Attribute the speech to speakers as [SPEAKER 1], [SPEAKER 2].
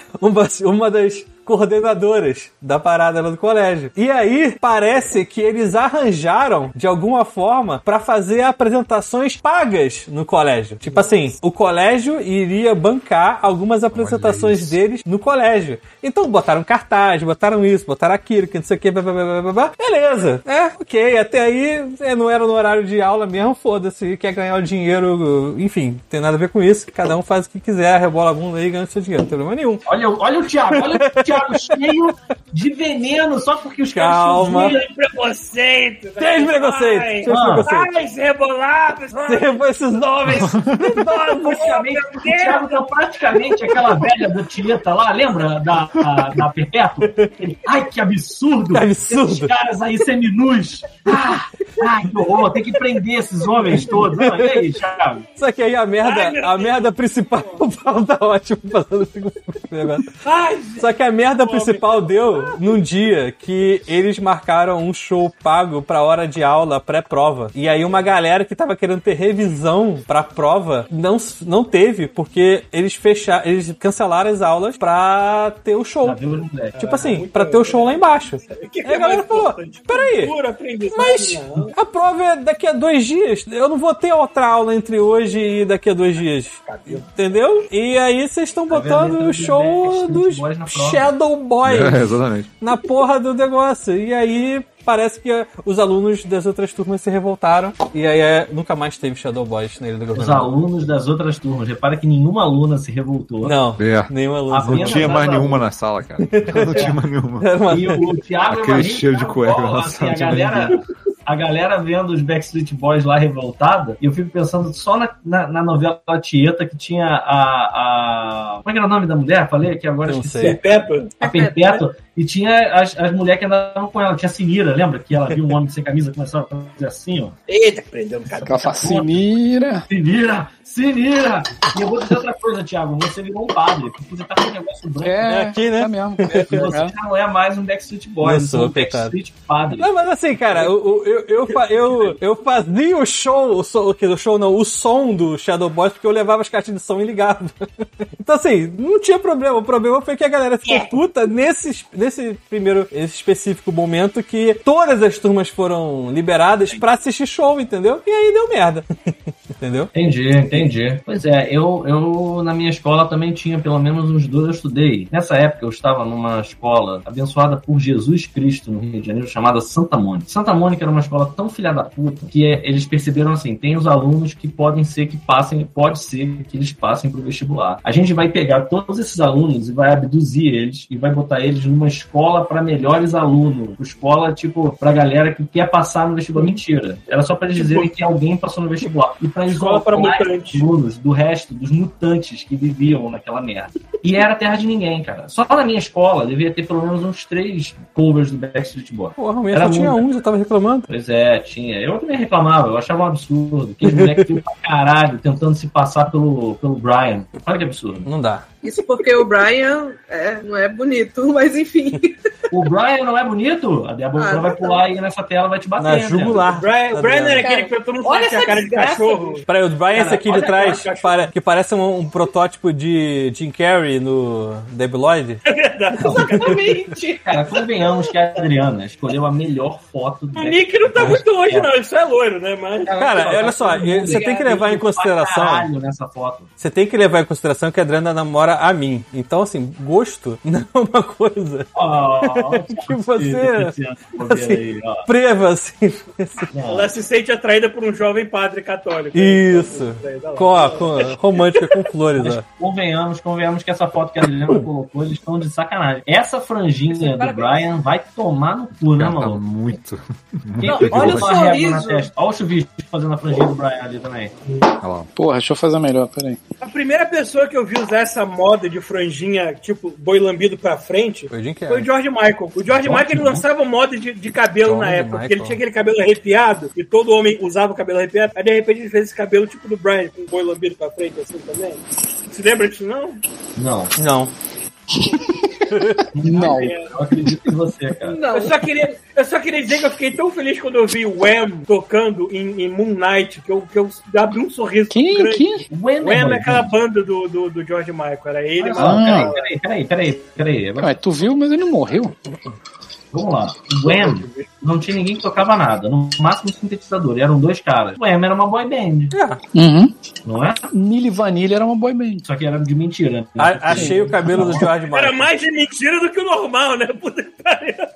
[SPEAKER 1] uma uma das coordenadoras da parada lá do colégio. E aí parece que eles arranjaram de alguma forma pra fazer apresentações pagas no colégio. Tipo assim, o colégio iria bancar algumas apresentações deles no colégio. Então botaram cartaz, botaram isso, botaram aquilo, que não sei o que, blá, blá, blá, blá, blá, blá. beleza. É, ok, até aí é, não era no horário de aula mesmo, foda-se, quer ganhar o dinheiro, enfim, tem nada a ver com isso, cada um faz o que quiser, rebola a bunda aí, ganha o seu dinheiro, não tem problema nenhum.
[SPEAKER 2] Olha, olha o Thiago, olha o Thiago cheio de veneno só porque os
[SPEAKER 1] Calma.
[SPEAKER 2] caras
[SPEAKER 3] Tem preconceito. né?
[SPEAKER 1] Tem preconceito, tem preconceito.
[SPEAKER 3] Ai, rebolados.
[SPEAKER 1] Depois esses nomes.
[SPEAKER 2] praticamente, o Thiago tá praticamente aquela velha da Tieta lá, lembra? Da, da, da Perpétua? Ele, Ai, que absurdo!
[SPEAKER 1] Que absurdo.
[SPEAKER 2] Esses caras aí seminus! Ah, ai, que horror! Tem que prender esses homens todos! Ah, e aí, Thiago?
[SPEAKER 1] Só que aí a merda,
[SPEAKER 3] Ai, meu
[SPEAKER 1] a merda principal. O Paulo tá ótimo passando o segundo negócio.
[SPEAKER 3] Ai,
[SPEAKER 1] né? Só que a merda principal deu num dia que eles marcaram um show pago pra hora de aula pré-prova. E aí uma galera que tava querendo ter revisão pra prova não, não teve, porque eles fecharam, eles cancelaram as aulas pra ter o show.
[SPEAKER 2] Tá vendo, moleque?
[SPEAKER 1] Tipo
[SPEAKER 3] é
[SPEAKER 1] assim, pra ter o show lá embaixo.
[SPEAKER 3] o que que
[SPEAKER 1] Aí É, a galera
[SPEAKER 3] É mais
[SPEAKER 1] falou,
[SPEAKER 3] importante?
[SPEAKER 1] peraí,
[SPEAKER 3] Cultura, aprendizagem,
[SPEAKER 1] Mas
[SPEAKER 3] não.
[SPEAKER 1] a prova é daqui a dois dias. Eu não vou ter outra aula entre hoje e daqui a dois dias. Entendeu? E aí vocês estão botando
[SPEAKER 2] Tá vendo?
[SPEAKER 1] o show
[SPEAKER 2] Street
[SPEAKER 1] dos
[SPEAKER 2] Boys na prova.
[SPEAKER 1] Shadow Boys
[SPEAKER 4] É, exatamente.
[SPEAKER 1] na porra do negócio. E aí parece que eh, os alunos das outras turmas se revoltaram. E aí eh, nunca mais teve Shadow Boys na Ilha do
[SPEAKER 2] Os
[SPEAKER 1] Governador.
[SPEAKER 2] alunos das outras turmas, repara que nenhuma aluna se revoltou.
[SPEAKER 1] Não,
[SPEAKER 4] É.
[SPEAKER 1] nenhum aluno. se
[SPEAKER 2] Apenas
[SPEAKER 4] Não tinha
[SPEAKER 2] as
[SPEAKER 4] mais
[SPEAKER 2] alunas.
[SPEAKER 4] nenhuma na sala, cara. Não tinha mais nenhuma.
[SPEAKER 1] revoltaram, mano.
[SPEAKER 2] E o, o Thiago
[SPEAKER 4] Aquele
[SPEAKER 2] imagina
[SPEAKER 4] cheiro
[SPEAKER 2] que
[SPEAKER 4] de
[SPEAKER 2] tá
[SPEAKER 4] cueca
[SPEAKER 2] bola,
[SPEAKER 4] na
[SPEAKER 2] assim,
[SPEAKER 4] sala
[SPEAKER 2] a
[SPEAKER 4] de banho.
[SPEAKER 2] galera a galera vendo os Backstreet Boys lá revoltada, eu fico pensando só na, na, na novela Tieta que tinha a, a. Como é que era o nome da mulher? Falei que agora
[SPEAKER 1] Não
[SPEAKER 2] esqueci.
[SPEAKER 1] sei.
[SPEAKER 3] Perpétua.
[SPEAKER 2] A Perpétua. E tinha as, as mulheres que andavam com ela. Tinha a Sinira, lembra? Que ela viu um homem sem camisa e começava a fazer assim, ó.
[SPEAKER 3] Eita, prendendo cada
[SPEAKER 5] Aquela fascineira.
[SPEAKER 2] Sinira! Sinira! E eu vou dizer outra coisa, Thiago. Você virou um padre. porque Você tá com um negócio branco.
[SPEAKER 5] É,
[SPEAKER 1] É aqui, né?
[SPEAKER 5] Tá mesmo.
[SPEAKER 2] E Você
[SPEAKER 5] É, é.
[SPEAKER 2] já não é mais um Backstreet Boy.
[SPEAKER 1] Não
[SPEAKER 2] você
[SPEAKER 1] sou,
[SPEAKER 2] é um
[SPEAKER 1] pecado.
[SPEAKER 2] Backstreet Padre.
[SPEAKER 1] Não, mas assim, cara, eu, eu, eu, fa- eu, eu fazia o show, o, so, o que- o show não, o som do Shadow Boys, porque eu levava as caixas de som e ligava. Então, assim, não tinha problema. O problema foi que a galera ficou puta nesse, nesse primeiro, esse específico momento que todas as turmas foram liberadas pra assistir show, entendeu? E aí deu merda. entendeu?
[SPEAKER 2] Entendi, entendi. Pois é, eu, eu na minha escola também tinha pelo menos uns dois eu estudei. Nessa época eu estava numa escola abençoada por Jesus Cristo no Rio de Janeiro, chamada Santa Mônica. Santa Mônica era uma escola tão filha da puta que é, eles perceberam assim: tem os alunos que podem ser que passem, pode ser que eles passem para o vestibular. A gente vai pegar todos esses alunos e vai abduzir eles e vai botar eles numa escola para melhores alunos. Escola, tipo, pra galera que quer passar no vestibular. Mentira. Era só para eles
[SPEAKER 3] Tipo,
[SPEAKER 2] dizerem que alguém passou no vestibular. E pra
[SPEAKER 3] Escola para
[SPEAKER 1] é?
[SPEAKER 3] mutantes.
[SPEAKER 2] alunos do resto dos mutantes que viviam naquela merda. E era terra de ninguém, cara. Só na minha escola devia ter pelo menos uns três covers do Backstreet Boys.
[SPEAKER 1] Porra, minha
[SPEAKER 2] Era
[SPEAKER 1] só tinha
[SPEAKER 2] muito.
[SPEAKER 1] um, já tava reclamando.
[SPEAKER 2] Pois é, tinha. Eu também reclamava, eu achava um absurdo. Aquele moleque filme pra caralho tentando se passar pelo, pelo Brian. Olha que absurdo.
[SPEAKER 1] Não dá.
[SPEAKER 6] Isso porque o Brian é, não é bonito, mas enfim.
[SPEAKER 2] O Brian não é bonito? A Débora
[SPEAKER 6] Ah,
[SPEAKER 2] ela vai
[SPEAKER 6] tá.
[SPEAKER 2] pular aí nessa tela e vai te bater.
[SPEAKER 1] Na
[SPEAKER 2] né?
[SPEAKER 1] jugular.
[SPEAKER 3] Brian, o Brian era aquele que todo mundo
[SPEAKER 6] olha
[SPEAKER 3] falava que tinha
[SPEAKER 6] essa
[SPEAKER 3] cara de
[SPEAKER 6] desgraça,
[SPEAKER 3] cachorro.
[SPEAKER 1] Peraí, o Brian, esse aqui de
[SPEAKER 3] olha
[SPEAKER 1] trás,
[SPEAKER 3] aquela cachorra.
[SPEAKER 1] para- que parece um, um protótipo de Jim Carrey no Debi Lloyd.
[SPEAKER 6] Exatamente.
[SPEAKER 2] Cara, convenhamos que a Adriana escolheu a melhor foto do
[SPEAKER 3] O Nick não tá muito longe, não. Isso é loiro, né? Mas.
[SPEAKER 1] Cara, olha só, você tem que levar em consideração-
[SPEAKER 2] Pra caralho nessa foto.
[SPEAKER 1] Você tem que levar em consideração que a Adriana namora a mim. Então, assim, gosto não é uma coisa
[SPEAKER 2] Ó, ó,
[SPEAKER 1] que você
[SPEAKER 2] Cristiano, bobeira aí, ó.
[SPEAKER 1] preva, assim.
[SPEAKER 3] Ela se sente atraída por um jovem padre católico.
[SPEAKER 1] Isso. Com, a- com a- romântica com flores,
[SPEAKER 2] Mas
[SPEAKER 1] ó.
[SPEAKER 2] convenhamos, convenhamos que essa foto que a Adriana colocou, eles estão de sacanagem. Essa franjinha do Brian vai tomar no cu, né,
[SPEAKER 4] Cara, tá
[SPEAKER 2] maluco?
[SPEAKER 4] muito.
[SPEAKER 2] Quem
[SPEAKER 6] Não,
[SPEAKER 2] pegou
[SPEAKER 6] olha o
[SPEAKER 2] uma régua na
[SPEAKER 6] sorriso.
[SPEAKER 2] testa? Olha o chuvisco fazendo a franjinha do Brian ali também.
[SPEAKER 4] Olha lá.
[SPEAKER 5] Porra, deixa eu fazer melhor, peraí.
[SPEAKER 3] A primeira pessoa que eu vi usar essa moda de franjinha, tipo, boi lambido pra frente.
[SPEAKER 1] Foi é. o Jim
[SPEAKER 3] Foi o
[SPEAKER 1] Carrey.
[SPEAKER 3] George Michael. O George Michael ele lançava moda de, de cabelo
[SPEAKER 1] George
[SPEAKER 3] na época, porque ele
[SPEAKER 1] Michael.
[SPEAKER 3] tinha aquele cabelo arrepiado, e todo homem usava o cabelo arrepiado. Aí de repente ele fez esse cabelo tipo do Brian, com o boi lambido pra frente, assim também. Se lembra disso, não?
[SPEAKER 2] Não,
[SPEAKER 1] Não.
[SPEAKER 5] Não.
[SPEAKER 2] eu acredito em você, cara.
[SPEAKER 6] Não.
[SPEAKER 3] Eu só, queria, eu só queria dizer que eu fiquei tão feliz quando eu vi o Wham tocando em, em Moon Knight, que eu, que eu abri um sorriso
[SPEAKER 5] Quem?
[SPEAKER 3] grande.
[SPEAKER 5] Quem?
[SPEAKER 2] When
[SPEAKER 3] Wham é aquela banda do, do, do George Michael, era ele, mas
[SPEAKER 5] Ah.
[SPEAKER 2] Peraí, peraí, peraí, peraí, peraí. Agora,
[SPEAKER 5] Ué, tu viu, mas ele não morreu.
[SPEAKER 2] Vamos lá. Wham, não tinha ninguém que tocava nada. No máximo um sintetizador. E eram dois caras. Wham era uma boy band,
[SPEAKER 5] Uhum.
[SPEAKER 2] não é?
[SPEAKER 5] Milli Vanilli era uma boy band.
[SPEAKER 2] Só que era de mentira. né?
[SPEAKER 1] A- achei o cabelo do George
[SPEAKER 3] era
[SPEAKER 1] Michael.
[SPEAKER 3] mais de mentira do que o normal, né? Puta que pariu.